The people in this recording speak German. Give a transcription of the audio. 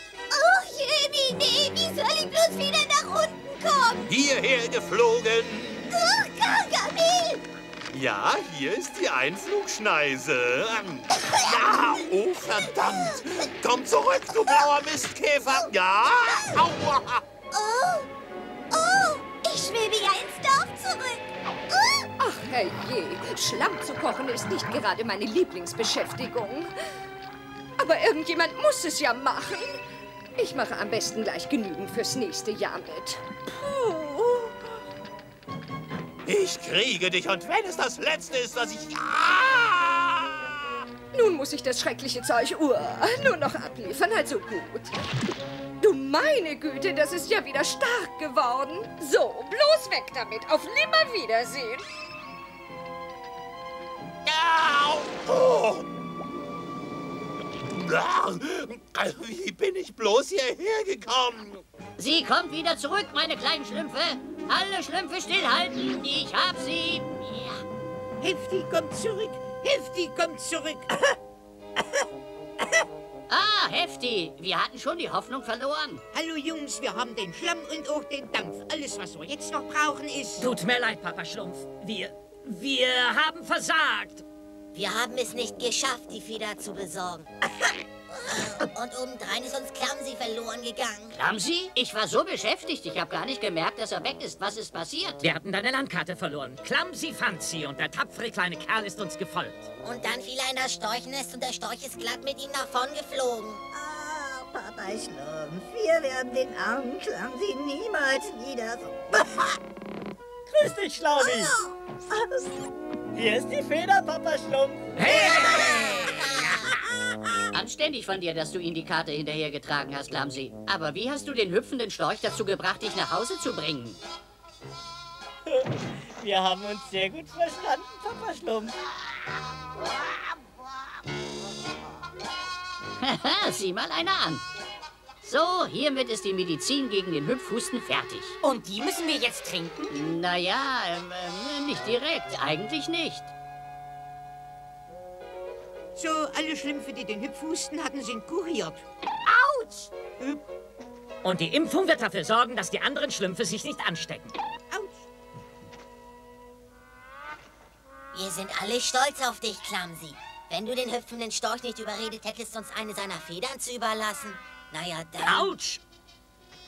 Ach je, nee, wie soll ich bloß wieder nach unten kommen? Hierher geflogen. Ach, Gargamel. Ja, hier ist die Einflugschneise. Ja, oh verdammt. Komm zurück, du blauer Mistkäfer. Ja, aua. Herrje, Schlamm zu kochen ist nicht gerade meine Lieblingsbeschäftigung. Aber irgendjemand muss es ja machen. Ich mache am besten gleich genügend fürs nächste Jahr mit. Puh. Ich kriege dich und wenn es das Letzte ist, was ich... Ah! Nun muss ich das schreckliche Zeug uh, nur noch abliefern, also gut. Du meine Güte, das ist ja wieder stark geworden. So, bloß weg damit. Auf Nimmerwiedersehen. Wie bin ich bloß hierher gekommen? Sie kommt wieder zurück, meine kleinen Schlümpfe. Alle Schlümpfe stillhalten. Ich hab sie. Ja. Hefti, komm zurück. Hefti, komm zurück. Ah, Hefti. Wir hatten schon die Hoffnung verloren. Hallo Jungs, wir haben den Schlamm und auch den Dampf. Alles, was wir jetzt noch brauchen, ist... Tut mir leid, Papa Schlumpf. Wir, wir haben versagt. Wir haben es nicht geschafft, die Feder zu besorgen. Und obendrein ist uns Clumsy verloren gegangen. Clumsy? Ich war so beschäftigt, ich habe gar nicht gemerkt, dass er weg ist. Was ist passiert? Wir hatten deine Landkarte verloren. Clumsy fand sie und der tapfere kleine Kerl ist uns gefolgt. Und dann fiel er in das Storchnest und der Storch ist glatt mit ihm nach vorn geflogen. Ah, Papa Schlumpf, wir werden den armen Clumsy niemals wieder Grüß dich, Schlaumi. Hier ist die Feder, Papa Schlumpf. Anständig von dir, dass du ihm die Karte hinterhergetragen hast, Clumsy. Aber wie hast du den hüpfenden Storch dazu gebracht, dich nach Hause zu bringen? Wir haben uns sehr gut verstanden, Papa Schlumpf. Haha, sieh mal einer an. So, hiermit ist die Medizin gegen den Hüpfhusten fertig. Und die müssen wir jetzt trinken? Naja, ähm, ähm, nicht direkt. Eigentlich nicht. So, alle Schlümpfe, die den Hüpfhusten hatten, sind kuriert. Autsch! Und die Impfung wird dafür sorgen, dass die anderen Schlümpfe sich nicht anstecken. Wir sind alle stolz auf dich, Clumsy. Wenn du den hüpfenden Storch nicht überredet hättest, uns eine seiner Federn zu überlassen. Naja, dann... Autsch!